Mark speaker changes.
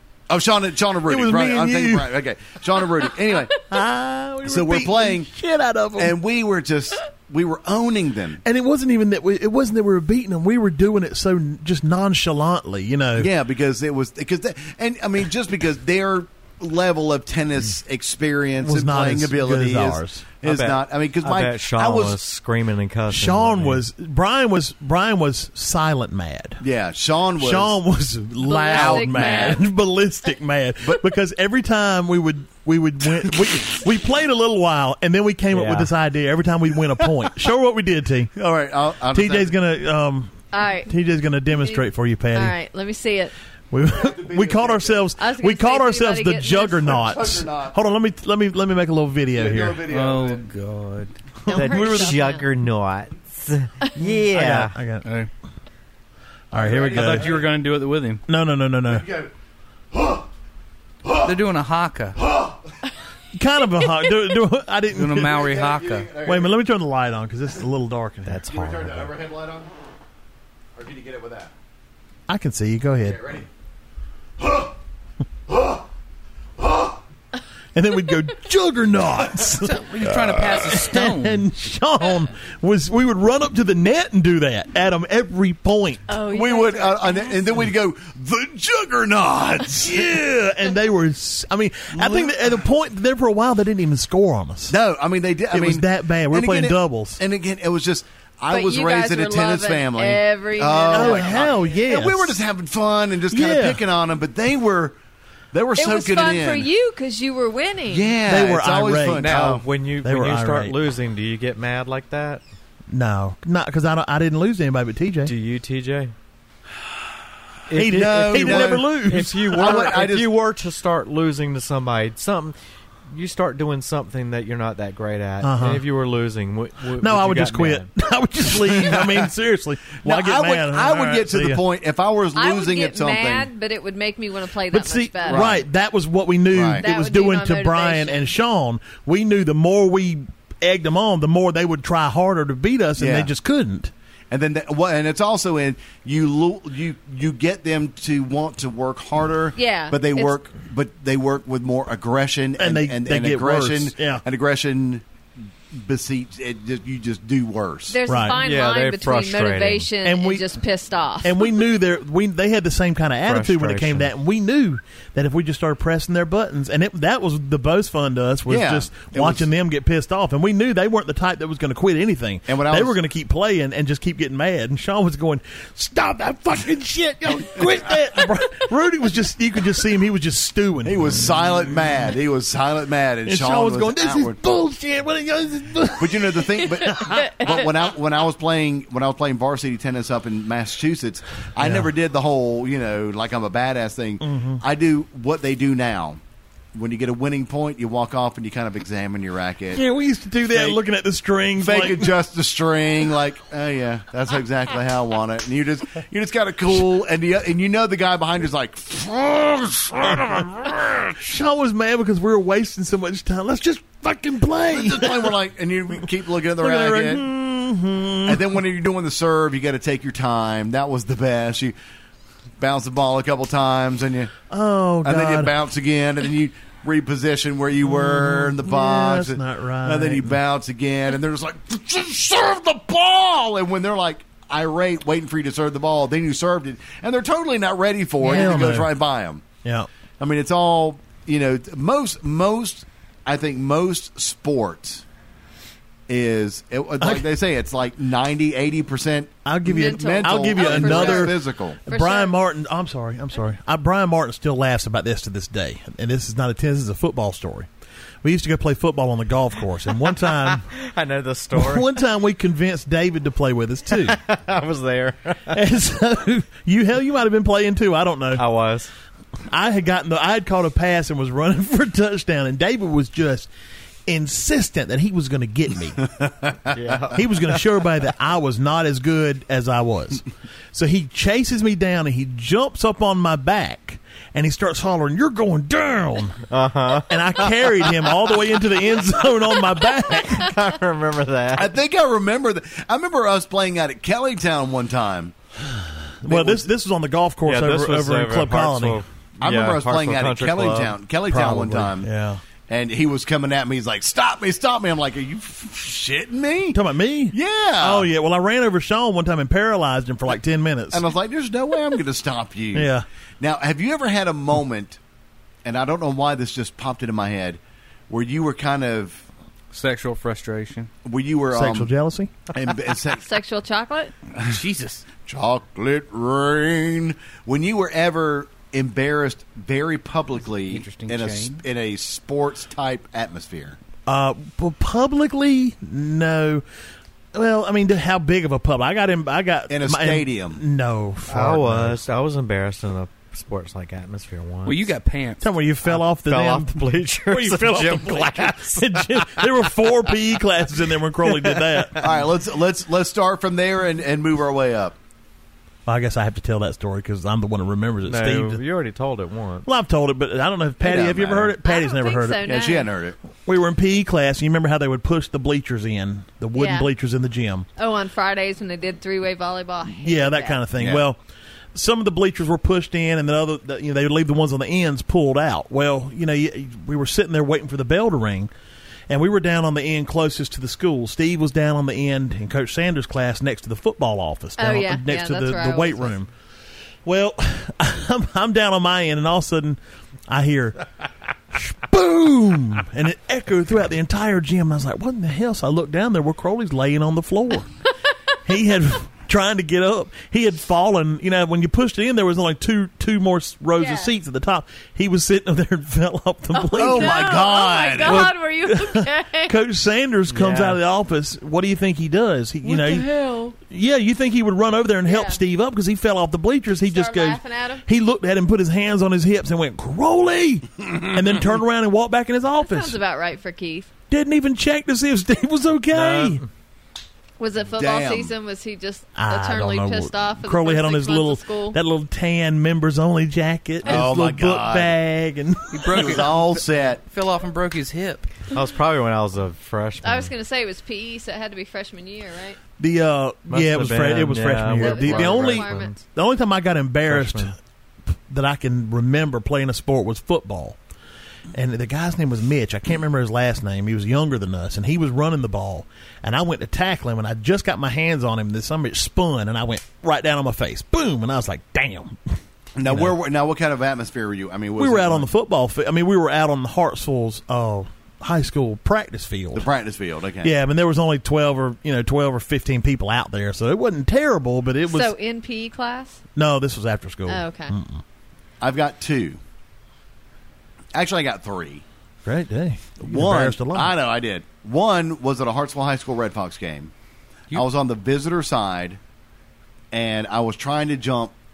Speaker 1: Oh, Sean and Sean and Rudy.
Speaker 2: was me
Speaker 1: right?
Speaker 2: and
Speaker 1: I'm thinking
Speaker 2: you.
Speaker 1: right. Okay, Sean and Rudy. Anyway,
Speaker 2: Ah, we
Speaker 1: So
Speaker 2: were
Speaker 1: we're
Speaker 2: beating the
Speaker 1: playing-
Speaker 2: shit out of them, and,
Speaker 1: and we were just we were owning them.
Speaker 2: it wasn't even that we it wasn't that we were beating them. We were doing it so n- just nonchalantly, you know.
Speaker 1: Yeah, because it was because they, and I mean just because their level of tennis experience
Speaker 2: Was
Speaker 1: and
Speaker 2: not
Speaker 1: playing
Speaker 2: as good
Speaker 1: ability
Speaker 2: as
Speaker 1: is-
Speaker 2: ours.
Speaker 1: is,
Speaker 3: bet-
Speaker 1: not. I mean, because
Speaker 3: I
Speaker 1: my
Speaker 3: bet Sean
Speaker 1: I
Speaker 3: was, screaming and cussing.
Speaker 2: Sean
Speaker 1: Oh,
Speaker 3: wasn't he?
Speaker 2: was Brian was Brian was silent mad.
Speaker 1: yeah, Sean was
Speaker 2: Sean was loud mad, ballistic mad, because every time we would we would win, we we played a little while, and then we came up with
Speaker 3: Yeah.
Speaker 2: this idea. Every time we'd win a point, show her what we did. T.
Speaker 1: all right. I'll, I'll
Speaker 2: TJ's gonna um
Speaker 4: All right,
Speaker 2: TJ's gonna demonstrate for you,
Speaker 4: all
Speaker 2: Patty.
Speaker 4: right. Let me see it.
Speaker 2: We, we called ourselves
Speaker 4: I was gonna
Speaker 2: we
Speaker 4: say,
Speaker 2: called
Speaker 4: is
Speaker 2: ourselves
Speaker 4: anybody
Speaker 2: the
Speaker 4: getting this?
Speaker 2: juggernauts.
Speaker 1: Juggernaut.
Speaker 2: Hold on, let me let me let me make a little video
Speaker 1: Yeah, do a
Speaker 2: here.
Speaker 1: video.
Speaker 5: Oh God!
Speaker 4: Don't
Speaker 3: the
Speaker 4: hurt yourself now.
Speaker 3: juggernaut. It's yeah.
Speaker 2: I got it.
Speaker 5: Hey.
Speaker 2: All right, here we
Speaker 5: I
Speaker 2: go.
Speaker 5: thought you were going to do it with him.
Speaker 2: No, no, no, no, no.
Speaker 5: They're doing a haka,
Speaker 2: Kind of a hot. Do, do, I
Speaker 5: doing
Speaker 2: didn't.
Speaker 5: a Maori haka.
Speaker 2: Wait a minute. Let me turn the light on because it's a little dark in here.
Speaker 3: That's
Speaker 1: You return
Speaker 3: hard.
Speaker 1: the overhead light on? Or did you get it with that?
Speaker 2: I can see you. Go ahead.
Speaker 1: Okay, ready?
Speaker 2: And then we'd go juggernauts.
Speaker 5: You're trying to pass a stone.
Speaker 2: and Sean was. We would run up to the net and do that at him every point.
Speaker 4: Oh, you
Speaker 1: We
Speaker 4: guys
Speaker 1: would,
Speaker 4: are
Speaker 1: uh, and, and then we'd go, the juggernauts.
Speaker 2: yeah, and they were. s- I mean, I think that at a point there for a while they didn't even score on us.
Speaker 1: No, I mean, they did. I
Speaker 2: It
Speaker 1: mean,
Speaker 2: was that bad. We were
Speaker 1: and
Speaker 2: playing
Speaker 1: again, it-
Speaker 2: doubles.
Speaker 1: and again, it was just, I
Speaker 4: But
Speaker 1: was
Speaker 4: you
Speaker 1: raised
Speaker 4: guys
Speaker 1: in a
Speaker 4: were
Speaker 1: tennis
Speaker 4: loving
Speaker 1: family.
Speaker 4: every minute
Speaker 2: Oh
Speaker 4: of it.
Speaker 2: hell yeah!
Speaker 1: And we were just having fun and just kind
Speaker 2: Yeah.
Speaker 1: of picking on them, but they were, they were
Speaker 4: It
Speaker 1: soaking
Speaker 4: was fun
Speaker 1: in.
Speaker 4: for you because you were winning.
Speaker 1: Yeah,
Speaker 2: They were
Speaker 1: it's always
Speaker 2: irate. Oh.
Speaker 1: fun.
Speaker 3: Now,
Speaker 1: Tom.
Speaker 3: when you
Speaker 2: They
Speaker 3: when
Speaker 2: were
Speaker 3: you start
Speaker 2: irate.
Speaker 3: losing, do you get mad like that?
Speaker 2: no, not because I don't, I didn't lose to anybody but TJ.
Speaker 3: Do you, TJ?
Speaker 2: he did,
Speaker 1: no,
Speaker 2: he
Speaker 1: no.
Speaker 2: never lose.
Speaker 3: If you were,
Speaker 1: I would- I
Speaker 3: if
Speaker 1: just-
Speaker 3: you were to start losing to somebody, something you start doing something that you're not that great at.
Speaker 2: Uh-huh.
Speaker 3: And if you were losing, what, what,
Speaker 2: no,
Speaker 3: what
Speaker 2: I
Speaker 3: you
Speaker 2: would
Speaker 3: got
Speaker 2: just quit.
Speaker 3: mad?
Speaker 2: I would just leave. I mean, seriously.
Speaker 1: Now,
Speaker 2: Why get
Speaker 1: I would,
Speaker 2: mad?
Speaker 1: I would
Speaker 2: All
Speaker 1: get to
Speaker 2: right,
Speaker 1: the
Speaker 2: see ya.
Speaker 1: point if I was
Speaker 4: I would
Speaker 1: losing
Speaker 4: get
Speaker 1: at something.
Speaker 4: mad, but it would make me want to play that
Speaker 2: But see,
Speaker 4: much better.
Speaker 2: right, that was what we knew
Speaker 1: Right.
Speaker 2: it
Speaker 4: That
Speaker 2: was
Speaker 4: would be
Speaker 2: doing
Speaker 4: my
Speaker 2: to Brian
Speaker 4: motivation.
Speaker 2: and Sean. We knew the more we egged them on, the more they would try harder to beat us, and
Speaker 1: Yeah.
Speaker 2: they just couldn't.
Speaker 1: and then that, well, and it's also in you lo- you you get them to want to work harder.
Speaker 4: Yeah,
Speaker 1: but they
Speaker 4: it's-
Speaker 1: work but they work with more aggression and,
Speaker 2: And they-
Speaker 1: and,
Speaker 2: they
Speaker 1: and
Speaker 2: get
Speaker 1: aggression
Speaker 2: worse, yeah.
Speaker 1: and aggression beseeps it, just, you just do worse.
Speaker 4: There's
Speaker 2: Right.
Speaker 4: a fine
Speaker 3: Yeah, they're
Speaker 4: line between
Speaker 3: frustrating.
Speaker 4: motivation
Speaker 2: And
Speaker 4: and,
Speaker 2: we-
Speaker 4: just pissed off.
Speaker 2: And we knew their we they had the same kind of attitude when it came to that,
Speaker 3: Frustration.
Speaker 2: and we knew that if we just started pressing their buttons, and it, that was the most fun to us was
Speaker 1: Yeah.
Speaker 2: just
Speaker 1: It
Speaker 2: watching
Speaker 1: was-
Speaker 2: them get pissed off, and we knew they weren't the type that was going to quit anything.
Speaker 1: And when I
Speaker 2: they
Speaker 1: was-
Speaker 2: were going to keep playing and just keep getting mad, and Sean was going, "Stop that fucking shit! Yo, quit that!" And Bri- Rudy was just you could just see him; he was just stewing.
Speaker 1: he was silent mad. He was silent mad, and,
Speaker 2: and Sean, was, going, "This
Speaker 1: outward.
Speaker 2: is bullshit." What are you- this is bull-"
Speaker 1: But you know the thing, but, but when I when I was playing when I was playing varsity tennis up in Massachusetts, I
Speaker 2: Yeah. Mm-hmm.
Speaker 1: never did the whole you know like I'm a badass thing. I do what they do now. When you get a winning point, you walk off and you kind of examine your racket,
Speaker 2: Yeah, we used to do that,
Speaker 1: Fake-
Speaker 2: looking at the strings.
Speaker 1: fake
Speaker 2: like,
Speaker 1: adjust the string, like oh yeah, that's exactly how I want it. And you just you just got to cool, and you and you know the guy behind you's like, "Fuck, son of a bitch."
Speaker 2: Sean was mad because we were wasting so much time. Let's just fucking play.
Speaker 1: and we're like, and you keep looking at the
Speaker 2: Look at her,
Speaker 1: racket.
Speaker 2: mhm.
Speaker 1: And then when you're doing the serve, you got to take your time. That was the best. You bounce the ball a couple times, and you
Speaker 2: Oh god!
Speaker 1: and then you bounce again, and then you reposition where you were in the box.
Speaker 2: Mm-hmm. that's not right.
Speaker 1: And then you bounce again, and they're just like, "Just serve the ball. And when they're like irate, waiting for you to serve the ball, then you served it, and they're totally not ready for it.
Speaker 2: Hell
Speaker 1: and it goes
Speaker 2: no.
Speaker 1: right by them.
Speaker 2: yeah.
Speaker 1: I mean, it's all you know. th- Most, most, I think most sports is it, like they say it's like 90 80 percent.
Speaker 2: I'll give you.
Speaker 4: Mental.
Speaker 2: I'll give you
Speaker 4: Oh, for
Speaker 2: another.
Speaker 4: sure.
Speaker 1: physical.
Speaker 4: For
Speaker 2: Brian
Speaker 4: sure.
Speaker 2: Martin. I'm sorry. I'm sorry. I, Brian Martin still laughs about this to this day. And this is not a tennis. This is a football story. We used to go play football on the golf course, and one time,
Speaker 3: I know the story.
Speaker 2: one time we convinced David to play with us too.
Speaker 3: I was there.
Speaker 2: And so you hell, you might have been playing too. I don't know.
Speaker 3: I was.
Speaker 2: I had gotten the I had caught a pass and was running for a touchdown, and David was just insistent that he was going to get me. He was going to show everybody that I was not as good as I was. So he chases me down and he jumps up on my back and he starts hollering, "You're going down!" Uh-huh. And I carried him all the way into the end zone on my back.
Speaker 3: I remember
Speaker 1: I
Speaker 3: that.
Speaker 1: think I remember that. I remember us playing out at Kellytown one time.
Speaker 2: Well, this this was on the golf course over, over in Club Colony.
Speaker 1: I remember us playing out at Kellytown, Kellytown one
Speaker 2: Probably,
Speaker 1: time.
Speaker 2: yeah.
Speaker 1: and he was coming at me. He's like, "Stop me, stop me!" I'm like, "Are you f- shitting me?"
Speaker 2: You talking about me?
Speaker 1: Yeah.
Speaker 2: Oh yeah. Well, I ran over Sean one time and paralyzed him for like ten minutes.
Speaker 1: And I was like, there's no way I'm going to stop you.
Speaker 2: Yeah.
Speaker 1: Now, have you ever had a moment, and I don't know why this just popped into my head, where you were kind of,
Speaker 5: Sexual frustration.
Speaker 1: where you were.
Speaker 2: Sexual
Speaker 1: um,
Speaker 2: jealousy.
Speaker 1: and, and sex,
Speaker 4: Sexual chocolate?
Speaker 5: Jesus.
Speaker 1: chocolate rain. When you were ever embarrassed very publicly
Speaker 5: Interesting
Speaker 1: in a, s-
Speaker 5: chain.
Speaker 1: in a sports type atmosphere.
Speaker 2: Uh, well, publicly, no. Well, I mean, how big of a pub? I got him. I got
Speaker 1: In a
Speaker 2: my-
Speaker 1: stadium.
Speaker 2: no,
Speaker 3: I
Speaker 2: fart, no.
Speaker 3: was. I was embarrassed in a sports like Atmosphere One.
Speaker 5: Well, you got pants.
Speaker 2: Tell me, you fell off the
Speaker 3: fell
Speaker 2: damn.
Speaker 3: off the bleachers.
Speaker 2: Well, you
Speaker 3: in
Speaker 2: fell off
Speaker 3: gym
Speaker 2: the bleachers.
Speaker 3: class.
Speaker 2: there were four PE classes in there when Crowley did that.
Speaker 1: All right, let's let's let's start from there and, and move our way up.
Speaker 2: Well, I guess I have to tell that story because I'm the one who remembers it.
Speaker 3: no,
Speaker 2: Steve.
Speaker 3: you already told it once.
Speaker 2: Well, I've told it, but I don't know if Patty.
Speaker 1: doesn't
Speaker 2: Have you ever
Speaker 1: matter.
Speaker 2: heard it? Patty's
Speaker 4: I don't
Speaker 2: never
Speaker 4: think
Speaker 2: heard
Speaker 4: so,
Speaker 2: it.
Speaker 1: Yeah,
Speaker 4: no.
Speaker 1: she hadn't heard it.
Speaker 2: We were in PE class, and you remember how they would push the bleachers in, the wooden
Speaker 4: Yeah.
Speaker 2: bleachers in the gym.
Speaker 4: Oh, on Fridays when they did three-way volleyball. I hate
Speaker 2: Yeah, that kind of thing.
Speaker 1: Yeah.
Speaker 2: Well, some of the bleachers were pushed in, and the other, the, you know, they would leave the ones on the ends pulled out. Well, you know, you, we were sitting there waiting for the bell to ring, and we were down on the end closest to the school. Steve was down on the end in Coach Sanders' class next to the football office,
Speaker 4: Oh,
Speaker 2: down
Speaker 4: yeah.
Speaker 2: next
Speaker 4: Yeah,
Speaker 2: to the,
Speaker 4: that's where I
Speaker 2: the weight
Speaker 4: always was.
Speaker 2: room. Well, I'm, I'm down on my end, and all of a sudden, I hear boom, and it echoed throughout the entire gym. And I was like, "What in the hell?" So I looked down there where Crowley's laying on the floor. he had trying to get up. He had fallen. You know, when you pushed it in, there was only two two more s- rows
Speaker 4: Yeah.
Speaker 2: of seats at the top. He was sitting up there and fell off the bleachers.
Speaker 1: Oh, my
Speaker 4: Oh my
Speaker 1: God.
Speaker 4: God, were you okay?
Speaker 2: Coach Sanders comes
Speaker 3: Yeah.
Speaker 2: out of the office. What do you think he does? He, you know,
Speaker 4: hell?
Speaker 2: yeah, you think he would run over there and help
Speaker 4: Yeah.
Speaker 2: Steve up because he fell off the bleachers. He just
Speaker 4: Start
Speaker 2: goes.
Speaker 4: laughing at him?
Speaker 2: He looked at him, put his hands on his hips, and went Crowley, and then turned around and walked back in his
Speaker 4: Sounds
Speaker 2: office.
Speaker 4: about right for Keith.
Speaker 2: Didn't even check to see if Steve was okay.
Speaker 3: No.
Speaker 4: Was it football
Speaker 1: Damn.
Speaker 4: season? Was he just
Speaker 2: I
Speaker 4: eternally
Speaker 2: don't know.
Speaker 4: pissed off? for the
Speaker 2: Crowley
Speaker 4: first
Speaker 2: had on
Speaker 4: six
Speaker 2: his
Speaker 4: months of
Speaker 2: little
Speaker 4: school?
Speaker 2: that little tan members only jacket, his
Speaker 1: Oh,
Speaker 2: little
Speaker 1: my
Speaker 2: book
Speaker 1: God.
Speaker 2: bag, and
Speaker 5: He
Speaker 1: It
Speaker 5: broke
Speaker 1: was
Speaker 5: it.
Speaker 1: all set.
Speaker 5: Fell off and broke his hip.
Speaker 3: That was probably when I was a freshman.
Speaker 4: I was going to say it was PE, so it had to be freshman year, right?
Speaker 2: the uh,
Speaker 3: Must
Speaker 2: yeah, it
Speaker 3: have
Speaker 2: was
Speaker 3: been,
Speaker 2: fre- it was
Speaker 3: yeah,
Speaker 2: freshman year.
Speaker 4: That was
Speaker 2: The,
Speaker 4: one
Speaker 2: the
Speaker 4: of
Speaker 2: only
Speaker 4: requirements.
Speaker 2: the only time I got embarrassed
Speaker 3: Freshman.
Speaker 2: that I can remember playing a sport was football. And the guy's name was Mitch. I can't remember his last name. He was younger than us, and he was running the ball. And I went to tackle him, and I just got my hands on him. This somebody spun, and I went right down on my face. Boom! And I was like, "Damn!"
Speaker 1: Now where were- now what kind of atmosphere were you? I mean, was
Speaker 2: we were
Speaker 1: it
Speaker 2: out on the
Speaker 1: like
Speaker 2: football field. I mean, we were out on the Hartsville's uh, high school practice field.
Speaker 1: the practice field. Okay.
Speaker 2: yeah, I mean, there was only twelve or you know twelve or fifteen people out there, so it wasn't terrible. But it was
Speaker 4: so in PE class?
Speaker 2: no. This was after school.
Speaker 4: Oh, okay.
Speaker 1: I've got two. Actually, I got three.
Speaker 2: Great day. You
Speaker 1: One,
Speaker 2: embarrassed a lot.
Speaker 1: I know, I did. One was at a Hartsville High School Red Fox game.
Speaker 5: You-
Speaker 1: I was on the visitor side, and I was trying to jump